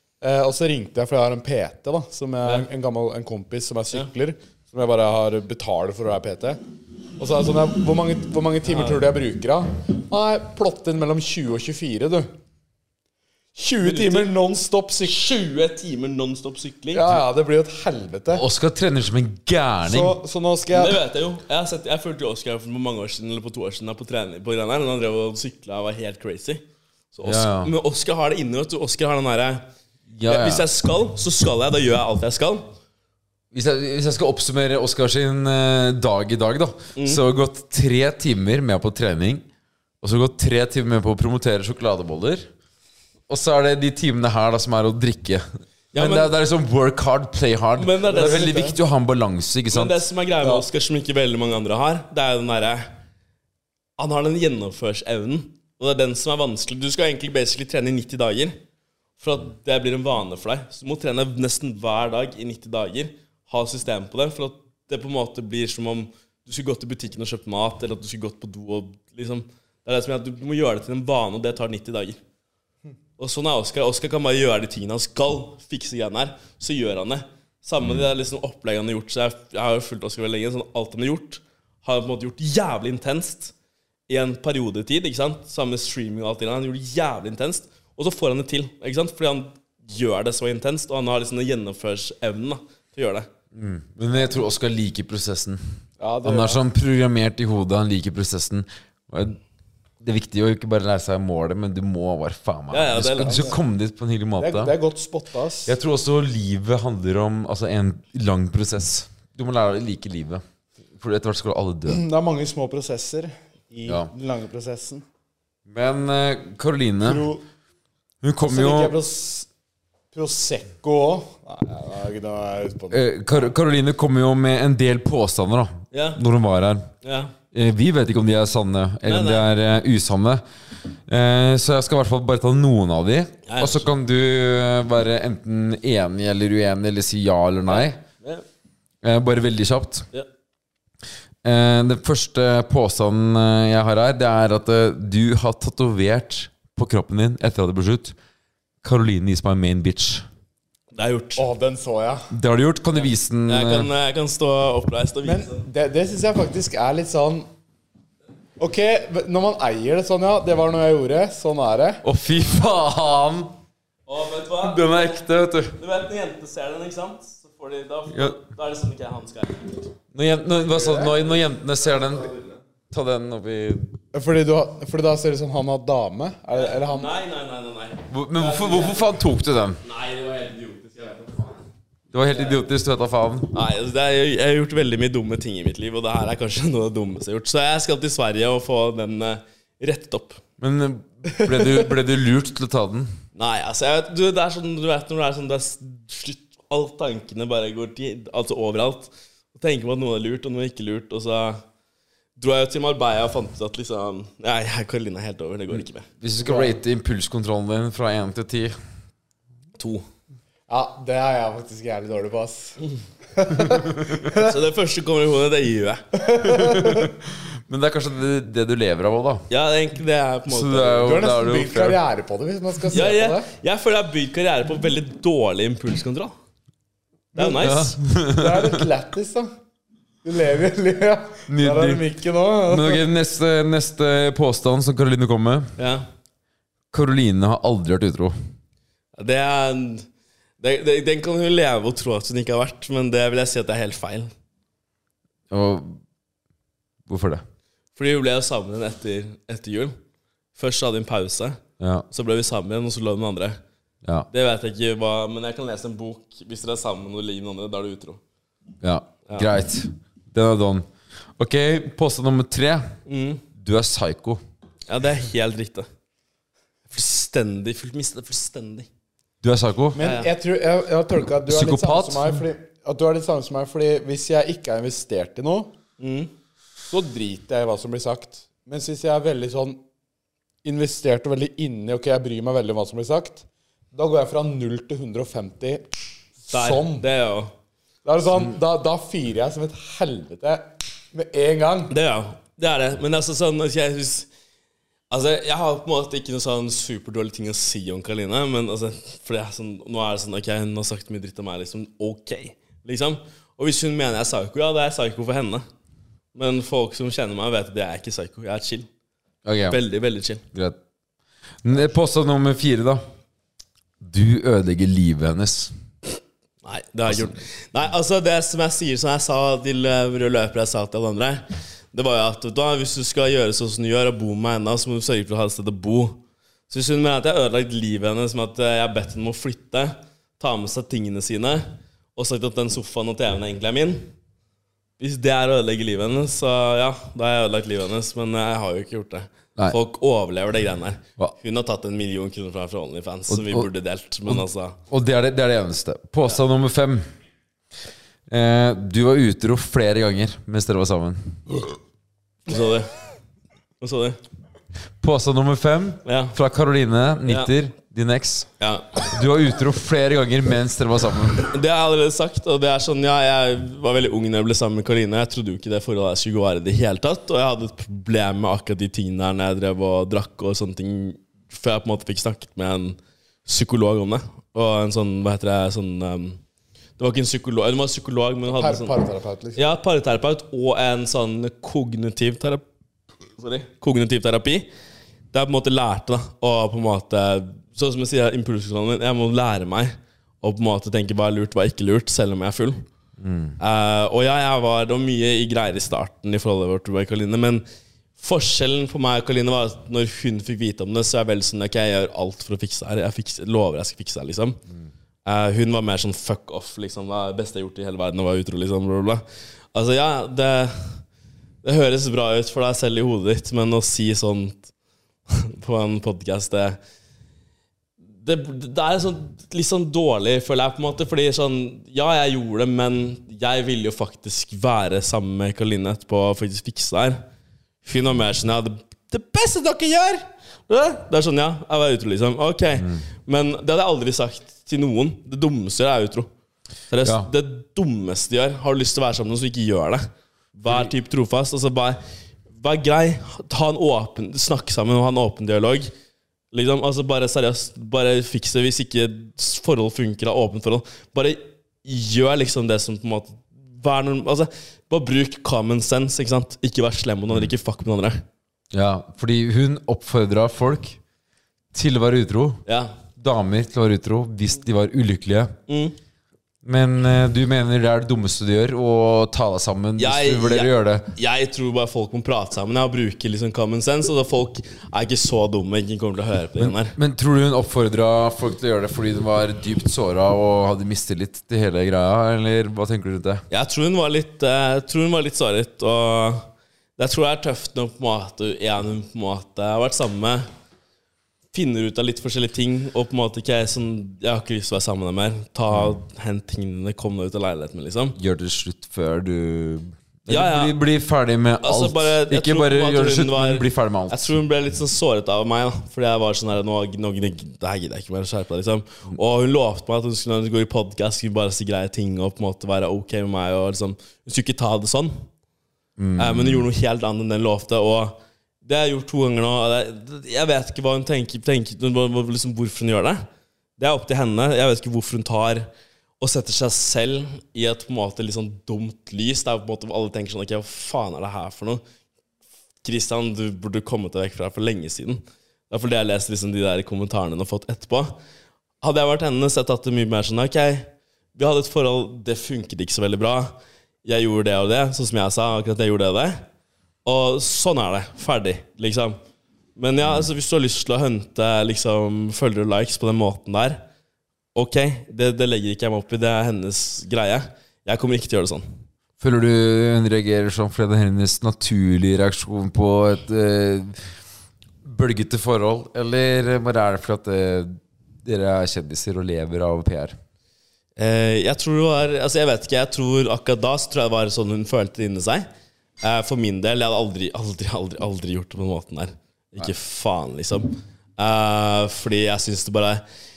Eh, og så ringte jeg, for jeg har en PT, da som er en gammel en kompis som er sykler. Som jeg bare har betaler for å være PT. Og så er det sånn ja, Hvor mange, hvor mange timer tror du jeg bruker, da? Nei, plott inn mellom 20 og 24, du. 20 timer non stop sykling. 20 timer nonstop sykling. Ja, ja, det blir jo et helvete. Oskar trener som en Så, gærning. så nå skal Det jeg vet jeg jo. Jeg, har sett, jeg fulgte jo Oskar for mange år siden Eller på to år siden da, på trening på Grenland. Han drev og sykla og var helt crazy. Så Os- Ja, ja. Men Oskar har det inne. vet du. Oskar har den derre Ja, ja. Hvis jeg skal, så skal jeg. Da gjør jeg alt jeg skal. Hvis jeg, hvis jeg skal oppsummere Oskar sin eh, dag i dag, da Mm. Så har vi gått tre timer med på trening. Og så har vi gått tre timer med på å promotere sjokoladeboller. Og så er det de timene her da som er å drikke. Ja, men, det, men- er, det er liksom work hard, play hard. Men det er det som- veldig viktig å ha en balanse. ikke Men sant? det som er greia med Oskar, som ikke veldig mange andre har, det er jo den derre Han har den gjennomførsevnen, og det er den som er vanskelig. Du skal egentlig basically trene i 90 dager for at det blir en vane for deg. Så du må trene nesten hver dag i 90 dager. Ha system på det, for at det på en måte blir som om du skulle gått i butikken og kjøpt mat, eller at du skulle gått på do og liksom Det er det som gjør at du må gjøre det til en vane, og det tar 90 dager. Og sånn er Oskar. Oskar kan bare gjøre de tingene han skal. Fikse greiene her. Så gjør han det. Samme med det der liksom opplegget han har gjort. Så jeg, jeg har jo fulgt Oskar veldig lenge. Sånn, alt han har gjort, har han på en måte gjort jævlig intenst i en periodetid. ikke sant? Samme med streaming og alt det der. Han gjorde det jævlig intenst. Og så får han det til. ikke sant? Fordi han gjør det så intenst, og han har liksom den gjennomførsevnen da, til å gjøre det. Men jeg tror Oskar liker prosessen. Ja, det han gjør er sånn programmert i hodet, han liker prosessen. Og Det er viktig å ikke bare lære seg målet, men du må bare faen meg Ja, ja, Du det er- skal, du skal komme dit på en hyggelig Det måte. er, det er godt spotta, ass. Jeg tror også livet handler om altså, en lang prosess. Du må lære deg å like livet. For etter hvert skal alle dø. Det er mange små prosesser i Ja. den lange prosessen. Men Karoline, Pro, hun kom så jo liker jeg pros, Prosecco òg. Nei, da er jeg ute på den. eh, Kar Karoline kom jo med en del påstander da Ja, Når hun var her. ja. Eh, Vi vet ikke om de er sanne, eller om de Nei, er eh, usanne. Eh, Så jeg skal i hvert fall bare ta noen av de. Ja, ja. Og så kan du eh, være enten enig eller uenig, eller si ja eller nei. ja, Eh, Bare veldig kjapt. ja. Eh, Den første påstanden eh, jeg har her, det er at eh, du har tatovert på kroppen din etter at det ble slutt. Caroline is my main bitch. Det er gjort. Å, den så jeg. Det har du gjort. Kan du vise den? eh? Jeg kan, jeg kan stå oppreist og Men vise. det, det syns jeg faktisk er litt sånn Ok, når man eier det sånn, ja. Det var noe jeg gjorde. Sånn er det. Å, fy faen! Å, vet du hva? Den er ekte, vet du. Du vet når jenter ser den, ikke sant? Så får de, da, Ja. da er det sånn ikke jeg han skal. Når, jen- når, hva sa du? når, når jentene ser den Ta den oppi Fordi, du, har- fordi da ser det ut som han har dame. Er det, eller han Nei, nei, nei, nei, nei. Hvor- Men hvorfor, hvorfor faen tok du den? Nei, det var helt idiotisk. Jeg vet ikke. Det var helt idiotisk, du vet da faen. Nei, altså, det er, jeg har gjort veldig mye dumme ting i mitt liv, og det her er kanskje noe av det dummeste jeg har gjort. Så jeg skal til Sverige og få den eh, rettet opp. Men eh, ble du, ble du lurt til å ta den? Nei, altså, jeg vet, du, det er sånn, du vet når det er sånn, det er s- slutt, alle tankene bare går til, altså overalt. Og tenker på at noe er lurt, og noe er ikke lurt, og så dro jeg jo til Marbella og fant ut at liksom, nei, jeg er Karoline helt over, det går ikke med. Hvis du skal rate impulskontrollen din fra 1 til 10 To. Ja, det er jeg faktisk jævlig dårlig på, ass. Så det første kommer i hodet, det gjør jeg. Men det er kanskje det, det du lever av òg, da. Ja, egentlig, det er på en Så måte... det er jo, Du har da er nesten det jo bygd fair. karriere på det, hvis man skal se Ja, på jeg, det. jeg føler jeg har bygd karriere på veldig dårlig impulskontroll. Det er jo nice. Det er litt lættis, da. Du lever jo livet. ja. Der er Nydelig. det mikken òg. Men ok, neste, neste påstand som Karoline kom med. Ja. Karoline har aldri vært utro. Det er, det, det, den kan hun leve og tro at hun ikke har vært, men det vil jeg si at det er helt feil. Og hvorfor det? Fordi hun ble jo sammen igjen etter, etter jul. Først hadde hun pause, Ja. så ble vi sammen igjen, og så lå hun med andre. Ja. Det vet jeg ikke hva, men jeg kan lese en bok. Hvis dere er sammen og ligger med andre, da er du utro. ja. Greit. Den er done. Ok, påstand nummer tre. Du er psycho. Ja, det er helt riktig. Fullstendig. Full, mistet fullstendig. Du er psycho? Men jeg tror jeg, jeg har tolka at du er litt samme Psykopat. som meg. Fordi, at du er litt samme som meg Fordi hvis jeg ikke har investert i noe, Mm. så driter jeg i hva som blir sagt. Mens hvis jeg er veldig sånn investert og veldig inni Ok, jeg bryr meg veldig om hva som blir sagt, da går jeg fra 0 til 150 Der, sånn. Det er jo Da, er det sånn da, da fyrer jeg som et helvete med en gang. Det, ja. Det er det. Men altså, sånn at jeg synes, Altså, jeg har på en måte ikke noe sånn superdårlig ting å si om Karoline, men altså For det er sånn, nå er det sånn Ok, hun har sagt mye dritt om meg, liksom. Ok. Liksom. Og hvis hun mener jeg er psyko, ja, da er jeg psyko for henne. Men folk som kjenner meg, vet at jeg er ikke psyko. Jeg er chill. Ok, Veldig, veldig chill. greit. N- eh, Påstand nummer fire, da. Du ødelegger livet hennes. Nei, det har jeg ikke gjort. Nei, altså Det som jeg sier, som jeg sa til eh, rød løper, jeg sa til alle andre, det var jo at vet du hva, hvis du skal gjøre sånn som du gjør, og bo med henne, så må du sørge for å ha et sted å bo. Så hvis hun mener at jeg har ødelagt livet hennes med at eh, jeg har bedt henne om å flytte, ta med seg tingene sine, og sagt at den sofaen og TV-en egentlig er min Hvis det er å ødelegge livet hennes, så ja, da har jeg ødelagt livet hennes. Men jeg har jo ikke gjort det. Nei. Folk overlever det greiene der. Hva? Hun har tatt en million kroner fra fra OnlyFans, som vi og- burde delt. Men altså Og det er det, det, er det eneste. Påstand nummer fem. Eh, du var utro flere ganger mens dere var sammen. Hva sa du? Hva sa du? Påstand nummer fem Ja. fra Karoline Nitter, din eks. ja. Du var utro flere ganger mens dere var sammen. Det har jeg allerede sagt. Og det er sånn, ja, Jeg var veldig ung da jeg ble sammen med Karine. Jeg trodde jo ikke det forholdet her skulle vare i det hele tatt. Og jeg hadde et problem med akkurat de tingene der når jeg drev og drakk og sånne ting, før jeg på en måte fikk snakket med en psykolog om det. Og en sånn, hva heter det, sånn ehm, Det var ikke en psykolog, hun var psykolog, men hun hadde Par, en sånn parterapeut, liksom. Ja, parterapeut og en sånn kognitiv terapi. Sorry. Kognitiv terapi. Det er på en måte lærte, da. Og på en måte Sånn som jeg sier, impulskontrollen min. Jeg må lære meg å på en måte tenke hva er lurt, hva er ikke lurt, selv om jeg er full. Eh, og ja, jeg var, det var mye i greier i starten i forholdet vårt med Karoline, men forskjellen for meg og Karoline var at når hun fikk vite om det, så er jeg vel sånn Ok, jeg gjør alt for å fikse det her. Jeg fikser, lover jeg skal fikse det her, liksom. Eh, hun var mer sånn fuck off, liksom. Det er det beste jeg har gjort i hele verden, å være utro, liksom. Bla, bla, bla. Altså, ja, det, det høres bra ut for deg selv i hodet ditt, men å si sånt på en podkast, det det, det er sånn, litt sånn dårlig, føler jeg, på en måte. Fordi sånn Ja, jeg gjorde det, men jeg ville jo faktisk være sammen med Karoline etterpå og faktisk fikse det her. Finn og mer sånn Ja, det, det beste dere gjør! Det det er sånn, ja. Jeg var utro, liksom. Ok. Men det hadde jeg aldri sagt til noen. Det dummeste jeg gjør, er utro. Seriøst. Ja. Det dummeste jeg gjør. Har du lyst til å være sammen med noen, så ikke gjør det. Vær typ trofast. Altså, vær, vær grei. Ta en åpen, snakk sammen og ha en åpen dialog. Liksom, altså Bare seriøst, bare fiks det hvis ikke forhold funker av åpent forhold. Bare gjør liksom det som på en måte vær norm, altså, Bare bruk common sense. Ikke sant? Ikke vær slem mot andre, ikke fuck med andre. Ja, fordi hun oppfordra folk til å være utro. Ja, Damer til å være utro hvis de var ulykkelige. Mm. Men eh, du mener det er det dummeste du gjør, å ta deg sammen Jeg- hvis du vurderer å jeg- gjøre det? Jeg tror bare folk må prate sammen ja, og bruke liksom common sense. Og da folk er ikke så dumme. Ingen kommer til å høre på det igjen her. Men tror du hun oppfordra folk til å gjøre det fordi hun var dypt såra og hadde mistillit til hele greia, eller hva tenker du rundt det? Jeg tror hun var litt eh, Jeg tror hun var litt såret Og jeg tror det er tøft når på en måte En hun på en måte har vært sammen med Finner ut av litt forskjellige ting Og på en måte ikke er sånn Jeg har ikke lyst til å være sammen med deg mer Ta, hent tingene dine Kom deg ut av leiligheten min liksom Gjør det slutt før du Ja, ja. Bli, bli ferdig med Altså, alt. bare- ikke jeg tror bare på at gjør det hun slutt, var- men bli ferdig med alt. Jeg tror hun ble litt sånn såret av meg da Fordi jeg var sånn her Nå, nå gidder jeg- det her gidder jeg ikke mer å skjerpe deg liksom Og hun lovte meg at hun skulle når hun går i podcast Skulle bare si greie ting Og på en måte være ok med meg Og liksom Hun skulle ikke ta det sånn Eh, Men hun gjorde noe helt annet enn den lovte Og det har jeg gjort to ganger nå og det, Jeg vet ikke hva hun tenker, tenker hva- hva- liksom, Hvorfor hun gjør det Det er opp til henne Jeg vet ikke hvorfor hun tar Og setter seg selv i et på en måte litt sånn dumt lys Der på en måte alle tenker sånn Ok, hva faen er det her for noe? Kristian, du burde kommet deg vekk fra her for lenge siden. Det er fordi jeg har lest liksom de der kommentarene hun har fått etterpå. Hadde jeg vært henne, så hadde jeg tatt det mye mer sånn Ok, vi hadde et forhold, det funket ikke så veldig bra. Jeg gjorde det og det, sånn som jeg sa. akkurat jeg gjorde det Og det. Og sånn er det. Ferdig, liksom. Men ja, altså, hvis du har lyst til å hente liksom, følgere og likes på den måten der, ok, det, det legger ikke jeg meg opp i. Det er hennes greie. Jeg kommer ikke til å gjøre det sånn. Føler du hun reagerer sånn fordi det er hennes naturlige reaksjon på et eh, bølgete forhold, eller bare er det fordi at eh, dere er kjendiser og lever av PR? Eh, jeg tror det var Altså jeg vet ikke, jeg tror akkurat da Så tror jeg det var sånn hun følte det inni seg. Eh, for min del, jeg hadde aldri, aldri, aldri, aldri gjort det på den måten der. Ikke faen, liksom. Eh, fordi jeg syns det bare